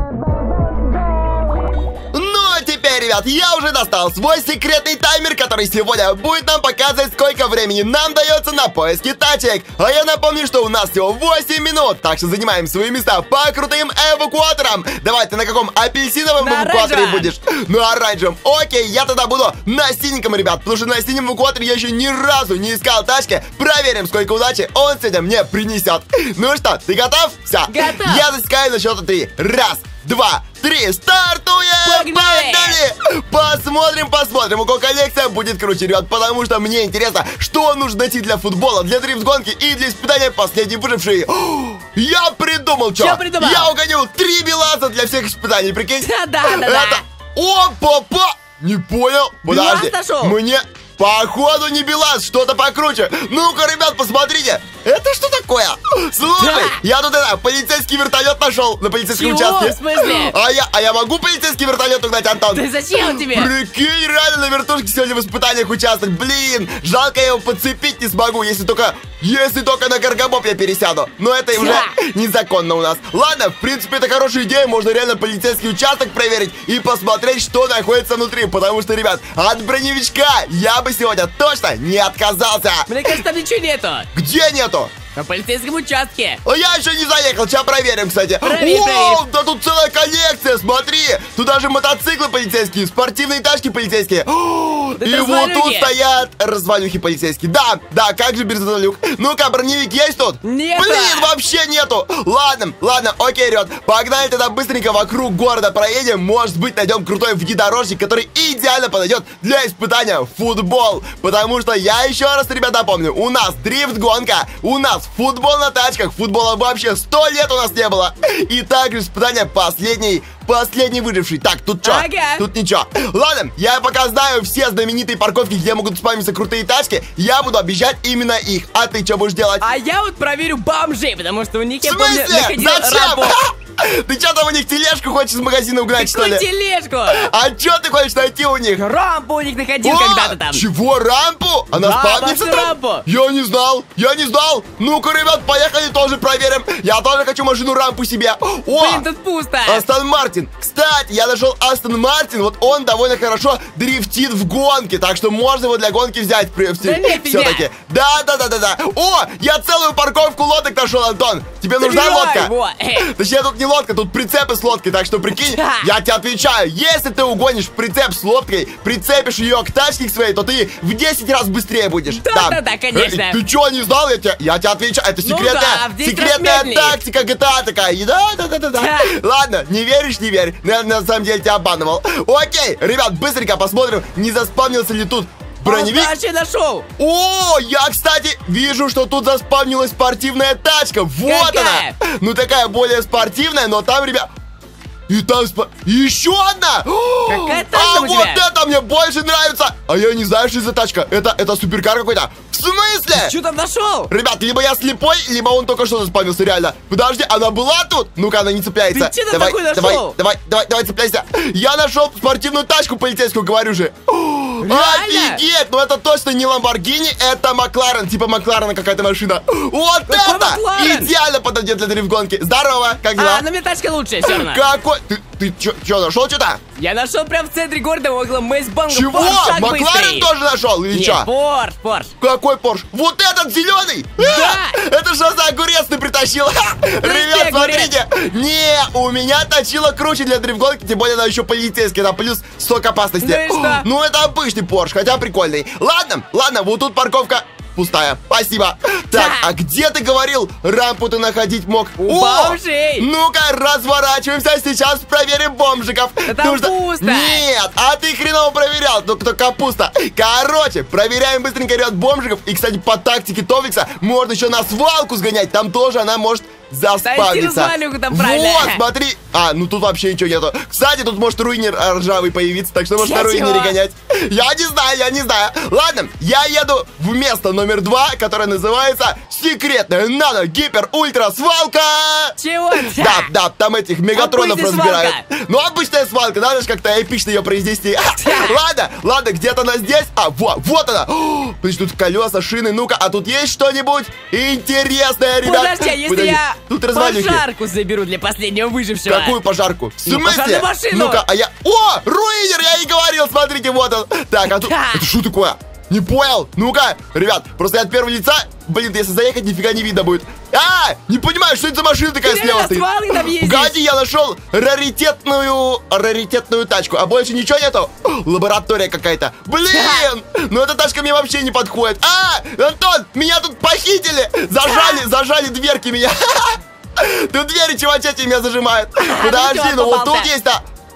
ребят, я уже достал свой секретный таймер, который сегодня будет нам показывать, сколько времени нам дается на поиски тачек. А я напомню, что у нас всего 8 минут, так что занимаем свои места по крутым эвакуаторам. Давай, ты на каком апельсиновом На эвакуаторе оранжевом. будешь? На оранжевом. Окей, я тогда буду на синеньком, ребят, потому что на синем эвакуаторе я еще ни разу не искал тачки. Проверим, сколько удачи он сегодня мне принесет. Ну что, ты готов? Все. Готов. Я засекаю на счету три. Раз, два, три, стартуем! Погнали! Посмотрим, посмотрим, у кого коллекция будет круче, ребят, потому что мне интересно, что нужно найти для футбола, для дрифт-гонки и для испытания последней выжившей. Я придумал, что? Чё придумал? Я угонил три белаза для всех испытаний, прикинь? Да-да-да-да. Это... О, папа! Не понял? Подожди. Мне... Походу не Белаз, что-то покруче. Ну-ка, ребят, посмотрите. Это что такое? Слушай, Да. я тут это, полицейский вертолет нашел на полицейском Чего? участке. В смысле? А я, а я могу полицейский вертолет угнать, Антон? Да зачем тебе? Прикинь, реально на вертушке сегодня в испытаниях участвовать. Блин, жалко я его подцепить не смогу, если только... Если только на каргобоп я пересяду. Но это уже Да. незаконно у нас. Ладно, в принципе, это хорошая идея. Можно реально полицейский участок проверить и посмотреть, что находится внутри. Потому что, ребят, от броневичка я бы сегодня точно не отказался. Мне кажется, там ничего нету. Где нету? На полицейском участке. А Я еще не заехал, сейчас проверим, кстати. Проверь, Вау, проверь. да тут целая коллекция, смотри. Тут даже мотоциклы полицейские, спортивные тачки полицейские. О, Да И вот тут стоят развалюхи полицейские. Да, да, как же без развалюх? Ну-ка, броневик есть тут? Нету. Блин, вообще нету. Ладно, ладно, окей, ребят. Погнали тогда быстренько вокруг города проедем. Может быть, найдем крутой внедорожник, который идеально подойдет для испытания футбол. Потому что я еще раз, ребят, напомню, у нас дрифт-гонка, у нас футбол на тачках, футбола вообще сто лет у нас не было. И также испытание последней, последний выживший. Так, тут что? Ага. Тут ничего. Ладно, я пока знаю все знаменитые парковки, где могут спамиться крутые тачки. Я буду объезжать именно их. А ты что будешь делать? А я вот проверю бомжей, потому что у них, я помню, Зачем? Ты что там у них тележку хочешь из магазина угнать, что ли? тележку? А что ты хочешь найти у них? Рампу у них находил О, когда-то там. Чего, рампу? Она Да, спавнится там? рампу. Я не знал, я не знал. Ну-ка, ребят, поехали, тоже проверим. Я тоже хочу машину рампу себе. О, Блин, тут пусто. Астон Мартин. Кстати, я нашел Астон Мартин. Вот он довольно хорошо дрифтит в гонке. Так что можно его для гонки взять. при- Да. Все-таки. Да, да, да, да, да. О, я целую парковку лодок нашел, Антон. Тебе нужна Забирай лодка? его. Точнее, тут не лодка, тут прицепы с лодкой. Так что прикинь, Да. я тебе отвечаю. Если ты угонишь прицеп с лодкой, прицепишь ее к тачке к своей, то ты в 10 раз быстрее будешь. Да-да-да, конечно. Э, Ты что, не знал? Я тебе, я тебе отвечаю. Это Ну секретная, да, 10 раз секретная тактика GTA такая. Да, да, да, да, да. Да. Ладно, не веришь, не верь. Я на самом деле тебя обманывал. Окей, ребят, быстренько посмотрим, не заспавнился ли тут броневик. Он вообще нашел. О, я, кстати, вижу, что тут заспавнилась спортивная тачка. Вот Какая? она. Ну, такая более спортивная, но там, ребят... И там спа- Еще одна! Какая А вот тебя? это мне больше нравится! А я не знаю, что за тачка. Это, это суперкар какой-то. В смысле? Что там нашел? Ребят, либо я слепой, либо он только что заспавнился, реально. Подожди, она была тут? Ну-ка, она не цепляется. Ты там давай, такой давай, нашел? давай, давай, давай, цепляйся. Я нашел спортивную тачку полицейскую, говорю же. Реально? Офигеть! Ну это точно не Ламборгини, это Макларен. Типа Макларена какая-то машина. Вот это! Макларен? Идеально подойдет для дрифт-гонки. Здорово, как дела? А, на мне тачка лучше, все равно. Какой? Ты, Ты что, нашел что-то? Я нашел прям в центре города около Мейсбанка. Чего? Макларен тоже нашел или что? Порш, Порш. Какой Порш? Вот этот зеленый? Да. Это что за огурец ты притащил? Ребят, смотрите. Не, у меня точила круче для дрифтгонки, тем более она еще полицейская, там плюс сок опасности. Ну? Ну это обычный Порш, хотя прикольный. Ладно, ладно, вот тут парковка пустая. Спасибо. Так, а где ты говорил, рампу ты находить мог? У бомжей. Ну-ка, разворачиваемся, сейчас проверим бомжиков. Да там пусто. Нет, а ты хреново проверял, ну кто капуста. Короче, проверяем быстренько ряд бомжиков. И, кстати, по тактике Товикса можно еще на свалку сгонять, там тоже она может правильно. Вот, смотри. А, ну тут вообще ничего нету. Кстати, тут может руинер ржавый появиться, так что может на руинере гонять. Я не знаю, я не знаю. Ладно, я еду в место номер два, которое называется секретная нано гипер ультра свалка. Чего? Да, да, там этих мегатронов разбирают. Ну, обычная свалка, надо же как-то эпично ее произнести. Ладно, ладно, где-то она здесь. А, вот, вот она. Подожди, тут колеса, шины, ну-ка, а тут есть что-нибудь интересное, ребят? Подожди, а если я Тут развалюхи. пожарку заберу для последнего выжившего? Какую пожарку? В Ну, смысле? пожарную машину. Ну-ка, а я... О, руинер, я и говорил, смотрите, вот он. Так, а тут... Это что такое? Не понял? Ну-ка, ребят, просто я от первого лица... Блин, если заехать, нифига не видно будет. А, не понимаю, что это за машина такая Ты слева стоит. Погоди, я нашел раритетную, раритетную тачку. А больше ничего нету? Лаборатория какая-то. Блин, ну эта тачка мне вообще не подходит. А, Антон, меня тут похитили. Зажали, зажали дверки меня. Тут двери чувачети меня зажимают. Подожди, ну вот тут есть.